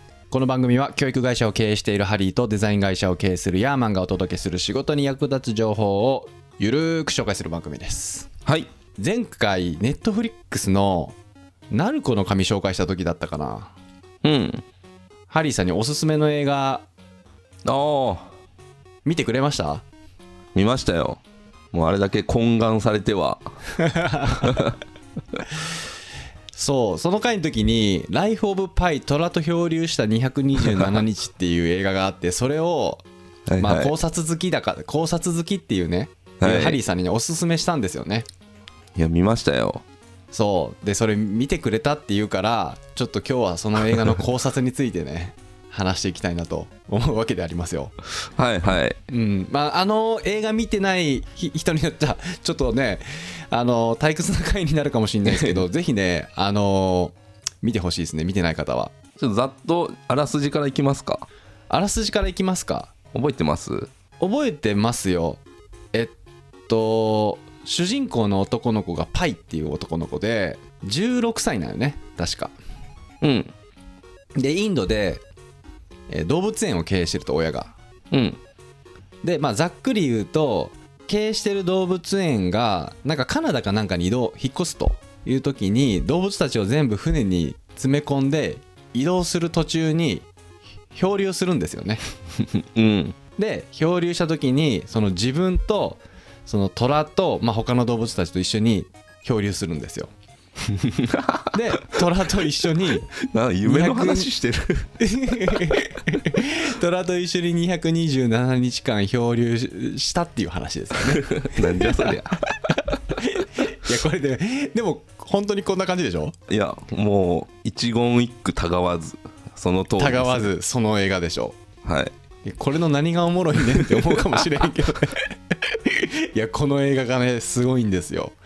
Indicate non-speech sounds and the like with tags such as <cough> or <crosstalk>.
この番組は教育会社を経営しているハリーとデザイン会社を経営するヤーマンがお届けする仕事に役立つ情報をゆるーく紹介する番組ですはい。前回ネットフリックスの「ナルコの神」紹介した時だったかなうん。ハリーさんにおすすめの映画ああ、見てくれました見ましたよ。もうあれだけ懇願されては。そうその回の時に「ライフ・オブ・パイ虎と漂流した227日」っていう映画があってそれをはいまあはい考察好きだから考察好きっていうねはいハリーさんにおすすめしたんですよねいや見ましたよ。そうでそれ見てくれたっていうからちょっと今日はその映画の考察についてね話していきたいなと思うわけでありますよ。はいはい。うんまあ、あの映画見てないひ人によってはちょっとねあの退屈な回になるかもしれないですけどぜひねあの見てほしいですね見てない方は。ちょっとざっとあらすじからいきますか。あらすじからいきますか覚えてます？覚えてますよえっと主人公の男の子がパイっていう男の子で16歳なのね確かうんでインドで、えー動物園を経営してると親がうんでまあざっくり言うと経営してる動物園がなんかカナダかなんかに移動引っ越すという時に動物たちを全部船に詰め込んで移動する途中に漂流するんですよねうんで漂流した時にその自分とその虎と、まあ、他の動物たちと一緒に漂流するんですよで虎と一緒になんか夢の話してる。 <laughs> 虎と一緒に227日間漂流ししたっていう話ですよね <laughs> なんじゃそりゃ。いやこれででも本当にこんな感じでしょいやもう一言一句たがわずその通り。たがわ。ずその映画でしょはい。いやこれの何がおもろいねんって思うかもしれへんけ <laughs> どねいやこの映画がねすごいんですよ